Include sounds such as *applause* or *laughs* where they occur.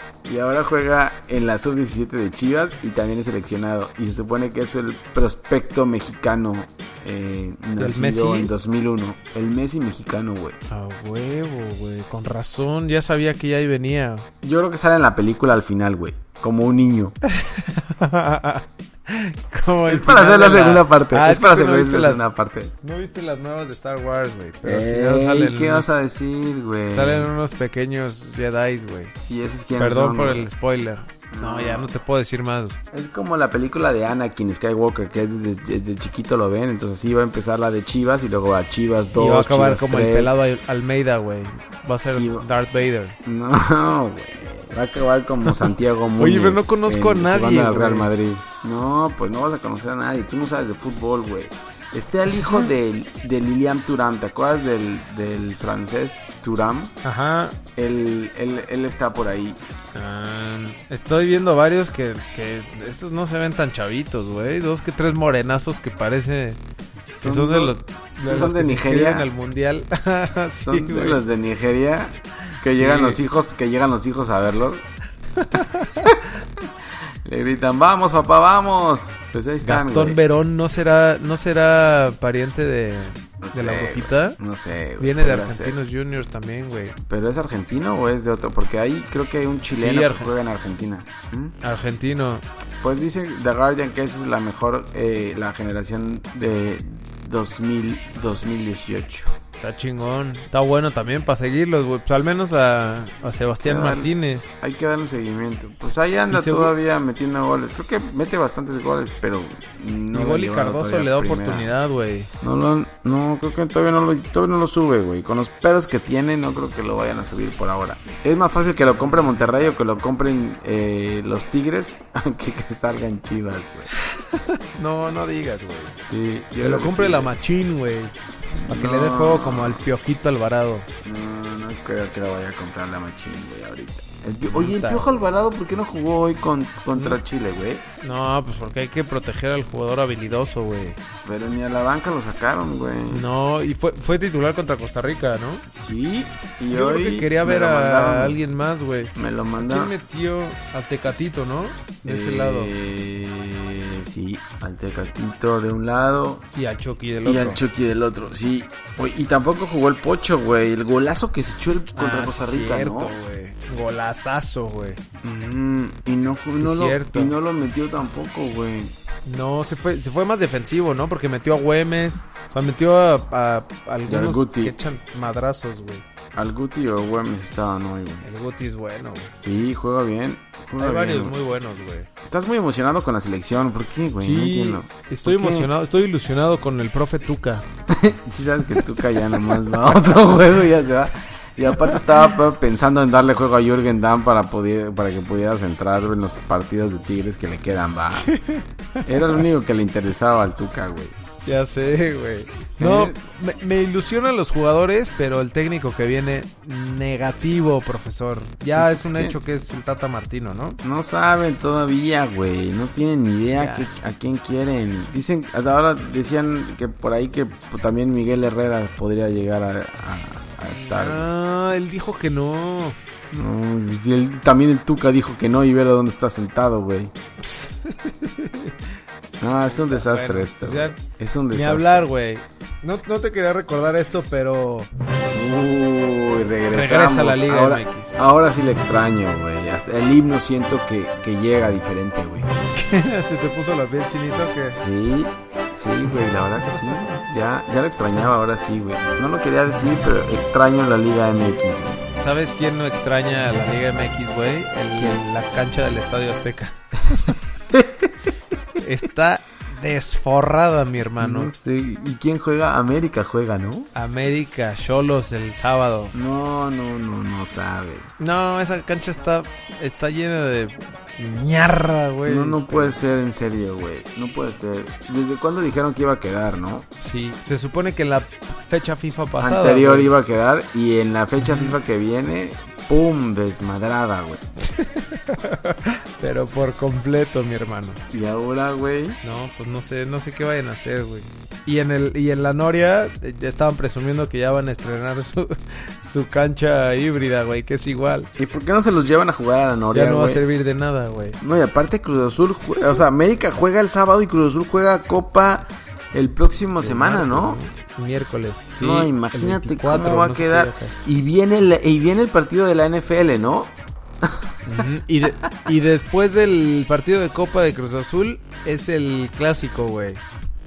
y ahora juega en la sub-17 de Chivas y también es seleccionado. Y se supone que es el prospecto mexicano eh, nacido Messi? en 2001. El Messi mexicano, güey. A huevo, güey. Con razón. Ya sabía que ya ahí venía. *laughs* Yo creo que sale en la película al final, güey. Como un niño. Como el Es final para hacer la de segunda parte. Ah, es para que hacer tú no la viste las- segunda parte. No viste las nuevas de Star Wars, güey. Pero al final Ey, salen ¿Qué unos- vas a decir, güey? Salen unos pequeños Jedi, güey. Y esos quiénes Perdón son, por güey? el spoiler. No, ya no te puedo decir más. Es como la película de Anakin Skywalker, que es desde, desde chiquito lo ven, entonces sí va a empezar la de Chivas y luego a Chivas 2. y va a acabar Chivas como el 3. pelado Al- Almeida, güey. Va a ser Y va- Darth Vader. No, güey. Va a acabar *laughs* como Santiago Muñoz. pero no conozco a nadie, Jugando al Real güey. Madrid. No, pues no vas a conocer a nadie. Tú no sabes de fútbol, güey. Está el hijo de, de Lilian Turam, ¿te acuerdas del, del francés Turam? Ajá. Él, él, él está por ahí. Am, estoy viendo varios que, que estos no se ven tan chavitos, güey. Dos que tres morenazos que parece que Son son de dos- los, son los de que se Nigeria. inscriben al mundial. *laughs* Sí, Son de güey. los de Nigeria que llegan Sí. los hijos, que llegan los hijos *laughs* a verlos. Le gritan, vamos papá, vamos. Pues ahí están. Gastón güey. Verón no será no será pariente de, No de sé, la güey. bofita. No sé. güey, Viene de podría ser. Argentinos Juniors también, güey. ¿Pero es argentino o es de otro? Porque ahí creo que hay un chileno Sí, que argen- juega en Argentina. ¿Mm? Argentino. Pues dice The Guardian que esa es la mejor, eh, la generación de 2000, 2018. Está chingón. Está bueno también para seguirlos, güey. Pues al menos a, a Sebastián Ya, dale. Martínez. Hay que darle un seguimiento. Pues ahí anda Y seguro- todavía metiendo goles. Creo que mete bastantes goles, pero no. y lo ha Goli llevado Cardoso todavía le da a primera. oportunidad, güey. No, lo- no, creo que todavía no, lo, todavía no lo sube, güey. Con los pedos que tiene, no creo que lo vayan a subir por ahora. Es más fácil que lo compre Monterrey o que lo compren eh, los Tigres, *laughs* aunque que salgan chivas, güey. No, no digas, güey. Sí, yo Que creo lo que compre sí. la machín, güey. Para que le dé No. fuego como al piojito Alvarado. No, no creo que lo vaya a comprar la machín, güey, ahorita. El Pio- Oye, el Puta, Piojo Alvarado, ¿por qué no jugó hoy con, contra Chile, güey? No, pues porque hay que proteger al jugador habilidoso, güey. Pero ni a la banca lo sacaron, güey. No, y fue, fue titular contra Costa Rica, ¿no? Sí, y Yo hoy creo que quería me ver lo mandaron. a alguien más, güey. Me lo ¿Quién mandaron. metió al Tecatito, no? De ese Eh, lado. Sí, al Tecatito de un lado Y al Chucky del y otro. al Chucky del otro, sí. Oye, y tampoco jugó el Pocho, güey. El golazo que se echó el contra Ah, Costa sí, Rica, cierto, ¿no? güey. Golazazo, güey. Ujú, y no, ju- no Sí, lo, cierto. y no lo metió tampoco, güey. No, se fue, se fue más defensivo, ¿no? Porque metió a Güemes. O sea, metió a, a- a al algunos Guti. que echan madrazos, güey. Al Guti o Güemes estaban hoy, güey. El Guti es bueno, güey. Sí, juega bien. Juega Hay bien, varios güey. muy buenos, güey. Estás muy emocionado con la selección. ¿Por qué, güey? no Sí, entiendo. estoy ¿Por qué? emocionado, estoy ilusionado con el profe Tuca. Sí, sabes que tú ya nomás va a otro *laughs* juego y ya se va. Y aparte estaba pe- pensando en darle juego a Jürgen Damm para, poder, para que pudieras entrar en los partidos de Tigres que le quedan, va. Era lo único que le interesaba al Tuca, güey. Ya sé, güey. No, Eh. me, me ilusionan los jugadores, pero el técnico que viene negativo, profesor. Ya Pues es un es que- hecho que es el Tata Martino, ¿no? No saben todavía, güey. No tienen ni idea Ya. qué- a quién quieren. Dicen, hasta ahora decían que por ahí que pues, también Miguel Herrera podría llegar a, a- a estar. Ah, él dijo que no. No, y él- también el Tuca dijo que no y velo dónde está sentado, *laughs* güey. No, es un desastre Bueno, esto. pues ya güey. es un Ni desastre. hablar, güey. No, no te quería recordar esto, pero Uy, regresamos. Regresa a la Liga ahora, MX. ahora sí le extraño, güey. Hasta El himno siento que, que llega diferente, güey. *laughs* se te puso la piel chinita que... Sí, sí, güey, la verdad que sí. Ya, ya lo extrañaba, ahora sí, güey. No lo quería decir, pero extraño la Liga MX. güey. ¿Sabes quién no extraña a la Liga MX, güey? El- ¿Quién? La cancha del Estadio *laughs* Azteca. Está desforrada, mi hermano. No sé, ¿Y quién juega? América juega, ¿no? América, Cholos el sábado. No, no, no, no sabes. No, esa cancha está, está llena de mierda, güey. No, no puede ser en serio, güey. No puede ser. ¿Desde cuándo dijeron que iba a quedar, no? Sí, se supone que en la fecha FIFA pasada. Anterior güey. iba a quedar y en la fecha FIFA que viene, ¡pum! Desmadrada, güey. Pero por completo, mi hermano. Y ahora, güey. No, pues no sé, no sé qué vayan a hacer, güey. Y en el y en la Noria eh, ya estaban presumiendo que ya van a estrenar *laughs* su, su cancha híbrida, güey, que es igual. ¿Y por qué no se los llevan a jugar a la Noria, ya no va güey? a servir de nada, güey. No, y aparte Cruz Azul, jue- o sea, América juega el sábado y Cruz Azul juega Copa el próximo semana, ¿no? Miércoles. Sí, no, el imagínate 24, cómo va no a sé qué quedar. día cae. Y viene, el, y viene el partido de la NFL, ¿no? Ujú, y, de- y después del partido de Copa de Cruz Azul es el clásico, güey.